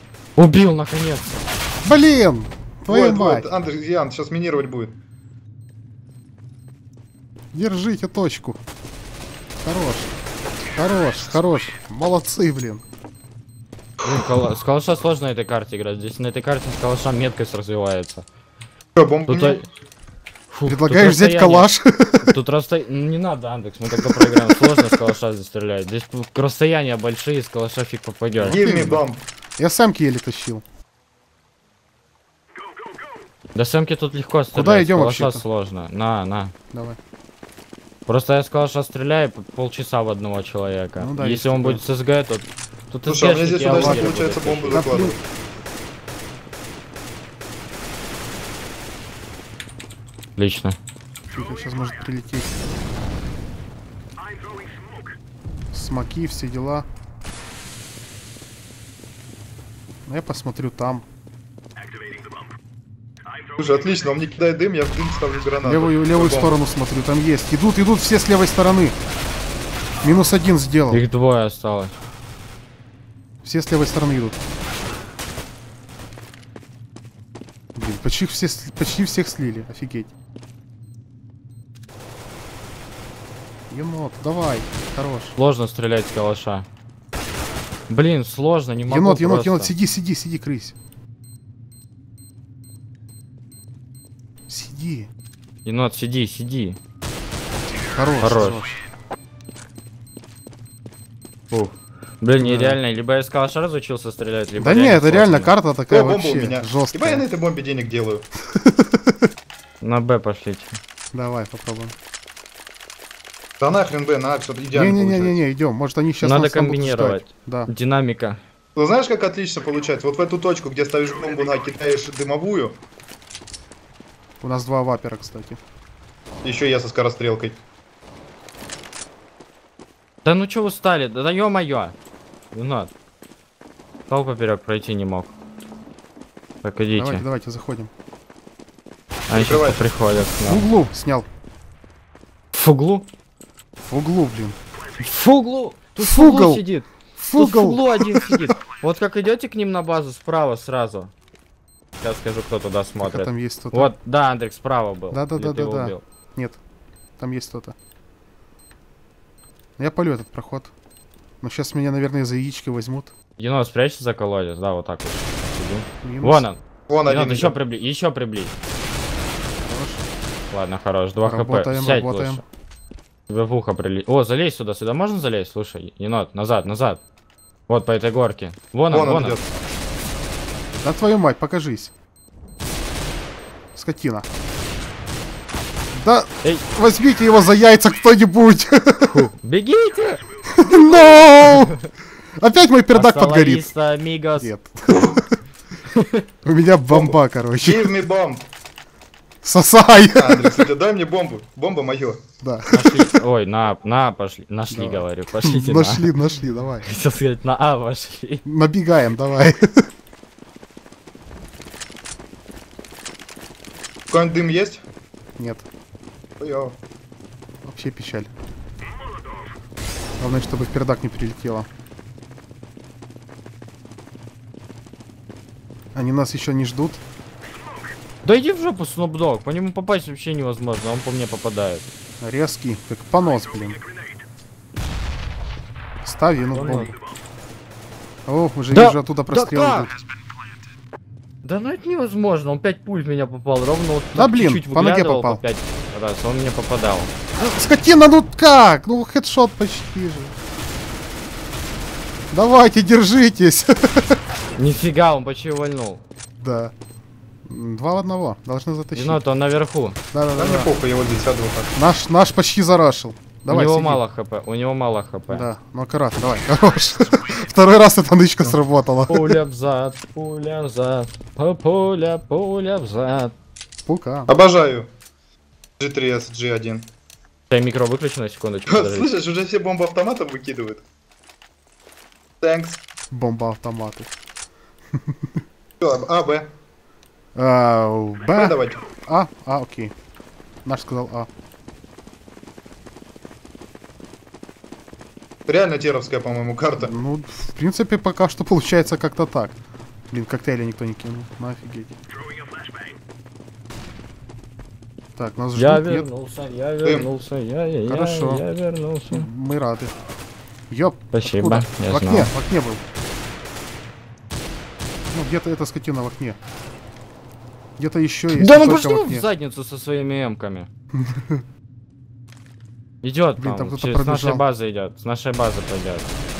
Убил наконец-то. Блин! Твою Вот, мать! вот, Андрей, Ян, сейчас минировать будет. Держите точку. Хорош. Хорош, хорош. Молодцы, блин. Кала- С калаша сложно на этой карте играть. Здесь на этой карте с калаша меткость развивается. Что, бомбу Тут, мне? Фу, Предлагаешь тут взять калаш? Тут расстояние... Не надо, Андекс, мы тогда проиграем. Сложно с калаша здесь стрелять. Здесь расстояния большие, с калаша фиг попадешь. Give me. Я самки еле тащил. До самки тут легко стрелять. Куда идем с калаша вообще-то? сложно. На, на. Давай. Просто я с калаша стреляю п- полчаса в одного человека. Ну да, Если он такое. будет с СГ, то тут Слушай, а у меня СГшники здесь удачно получается Да, закладывать. Отлично. Тихо, сейчас может прилететь. Смоки, все дела. Ну, я посмотрю там. Слушай, отлично, он мне кидает дым, я в дым ставлю гранату. Левую, левую сторону смотрю, там есть. Идут, идут все с левой стороны. Минус один сделал. Их двое осталось. Все с левой стороны идут. Блин, почти, все, почти всех слили, офигеть. Енот, давай, хорош. Сложно стрелять с калаша. Блин, сложно, не могу енот, енот, просто. енот, сиди, сиди, сиди, крысь. Сиди. Енот, сиди, сиди. Хорош. Хорош. Фух. Блин, Да. нереально. Либо я с калаша разучился стрелять, либо Да не, это реально карта такая О, бомба у вообще меня. Ибо я на жесткая. этой бомбе денег делаю. На Б пошлите. Давай, попробуем. Да нахрен, Б, на, все идеально. Не-не-не, идем. Может они сейчас Надо комбинировать. Да. Динамика. Ты знаешь, как отлично получается? Вот в эту точку, где ставишь бомбу, на кидаешь дымовую, У нас два вапера, кстати. еще я со скорострелкой. Да ну чё вы стали? Да, да ё-моё. Енот. Стол поперек пройти не мог. Так идите. Давайте, давайте, заходим. Они сейчас приходят. В углу снял. В углу? В углу, блин. В углу! Тут в Фугл. углу сидит. В Тут в углу один сидит. Вот как идете к ним на базу, справа сразу. Сейчас скажу, кто туда Пока смотрит. там есть кто-то. Вот, да, Андрик справа был. Да-да-да-да-да. Или ты его убил? Нет, там есть кто-то. Я полю этот проход. Но сейчас меня, наверное, за яички возьмут. Енот, спрячься за колодец, да, вот так вот. Минус. Вон он. Вон Енот, один еще идет. приблизь, еще приблизь. Хорош. Ладно, хорош, 2 хп. Работаем, Сядь работаем. лучше. Тебе в ухо прилить. О, залезь сюда, сюда можно залезть? Слушай, енот, назад, назад. Вот по этой горке. Вон он, Вон вон он он. Да твою мать, покажись. Скотина. Да, Эй. возьмите его за яйца кто-нибудь. Бегите! No! Опять мой пердак подгорит. Нет. У меня бомба, короче. Give me bomb. Сосай. А, кстати, дай мне бомбу. Бомба мое. Да. Нашли. Ой, на, на, пошли. Нашли, Давай. говорю. Пошлите на. Нашли, нашли, давай. Хотел сказать, на А пошли. Набегаем, давай. Какой-нибудь дым есть? Нет, Хуёво. вообще печаль. Главное, чтобы в пердак не прилетело. Они нас еще не ждут. Да иди в жопу, Снупдог. По нему попасть вообще невозможно, он по мне попадает. Резкий, как понос, блин. Ставь бомбу. О, уже Да- вижу оттуда прострелы как? идут. Да ну это невозможно, он 5 пуль в меня попал, ровно вот Да блин, чуть-чуть по ноге попал. по 5 раз, он мне попадал. Скотина, ну как? Ну хедшот почти же. Давайте, держитесь. Нифига, он почти вольнул. Да. Два в одного. Должны затащить. Енот, он наверху. Да мне Да-да-да. похуй, я вот здесь сяду вот так. Наш, наш почти зарашил. Давай, у него сиди. мало хп, у него мало хп. Да, ну аккуратно, давай, хорош. Второй раз эта нычка сработала. Пуля взад, пуля взад, пуля, пуля взад. Пука. Обожаю. G3S, G1. Дай микро выключи на секундочку. Слышишь, уже все бомбы автоматом выкидывают. Thanks. Бомба автоматы. А, Б. А, Б. Давайте. А, а, окей. Наш сказал А. Реально теровская, по-моему, карта. Ну, в принципе, пока что получается как-то так. Блин, коктейля никто не кинул. Ну, офигеть. Так, нас Я ждут, нет? вернулся, я вернулся, я, я, я, Хорошо. я вернулся. Мы рады. Ёп, Спасибо, откуда? я в окне, знал. в окне был. Ну, где-то эта скотина в окне. Где-то еще есть. Да ну пошли в задницу со своими эмками. Идет Блин, там там, кто-то через нашей пробежал. базы идет, с нашей базы пойдет.